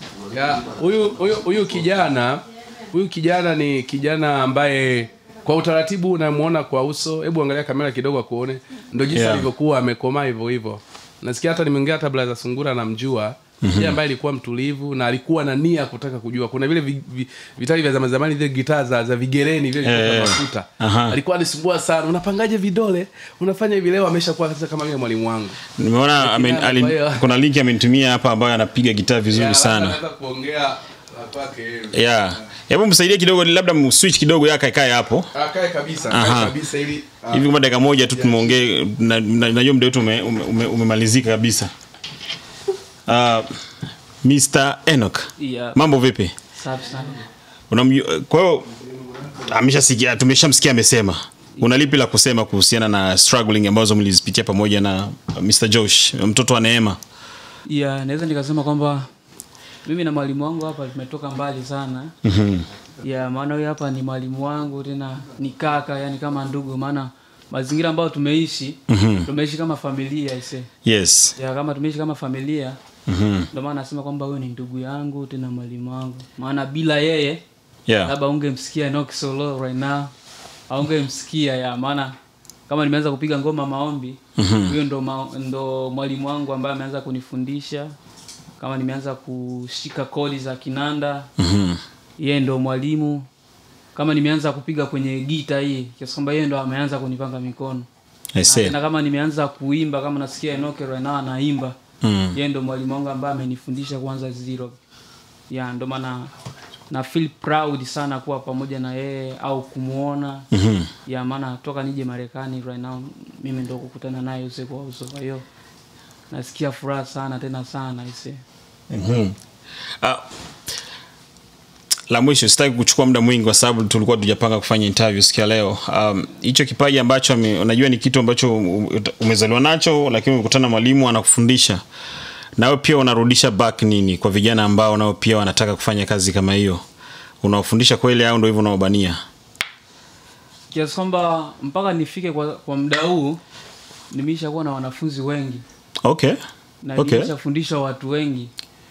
Ya, huyu huyu huyu kijana huyu kijana ni kijana ambaye kwa utaratibu unamuona kwa uso. Hebu angalia kamera kidogo akuone. Ndo jinsi Yeah. alivyokuwa amekomaa hivyo hivyo. Nasikia hata nimeongea hata blaza sungura namjua mm-hmm. ambaye alikuwa mtulivu na alikuwa na nia kutaka kujua. Kuna vile vi, vi, vitali vya zamani zamani vile gitaa za, za vigereni vile yeah, mafuta. Uh-huh. alikuwa anisumbua sana. Unapangaje vidole? Unafanya hivi leo ameshakuwa kama vile mwalimu wangu. Nimeona kuna linki amenitumia hapa ambayo anapiga gitaa vizuri yeah, sana. kuongea yeah. Hebu msaidie kidogo labda mswitch kidogo yakaekae akae hapo. Akae kabisa akae kabisa ili ah, hivi kama dakika moja tu tumeongee na- na- najua muda wetu ume- ume- ume- umemalizika kabisa uh, mr Enoch. Yeah. mambo vipi? Safi sana. Unamju- kwa hiyo ameshasikia tumeshamsikia amesema. Una lipi la kusema kuhusiana na struggling ambazo mlizipitia pamoja na mr josh mtoto wa neema? Ya naweza nikasema kwamba mimi na mwalimu wangu hapa tumetoka mbali sana. Ya maana huyu hapa ni mwalimu wangu tena ni kaka yani kama ndugu maana mazingira ambayo tumeishi mm -hmm. tumeishi kama familia ise yes. Ya kama tumeishi kama familia Mhm. ndio maana nasema kwamba huyo ni ndugu yangu tena mwalimu wangu. Maana bila yeye yeah. labda ungemsikia Enoch Solo right now aungemsikia ya. Maana kama nimeanza kupiga ngoma maombi huyo ndo, ma, ndo mwalimu wangu ambaye ameanza kunifundisha. Kama nimeanza kushika kodi za kinanda Mhm. yeye ndo mwalimu. Kama nimeanza kupiga kwenye gita hii kiasi kwamba yeye ndo ameanza kunipanga mikono. Na kama nimeanza kuimba kama nasikia Enoch right now anaimba Mm. yeye ndo mwalimu wangu ambaye amenifundisha kwanza zero ya ndo maana na feel proud sana kuwa pamoja na yeye au kumwona -hmm. ya maana toka nije marekani right now mimi ndo kukutana naye use kwa uso kwa hiyo nasikia furaha sana tena sana ise mm-hmm. Ah, la mwisho sitaki kuchukua muda mwingi kwa sababu tulikuwa tujapanga kufanya interview siku ya leo. Um, hicho kipaji ambacho unajua ni kitu ambacho umezaliwa nacho lakini umekutana na mwalimu anakufundisha. Nawe pia unarudisha back nini kwa vijana ambao nao pia wanataka kufanya kazi kama hiyo? Unawafundisha kweli au ndio hivyo unaobania? Kiasi kwamba mpaka nifike kwa, kwa muda huu nimeisha kuwa na wanafunzi wengi. Okay. Na Okay. nimeshafundisha watu wengi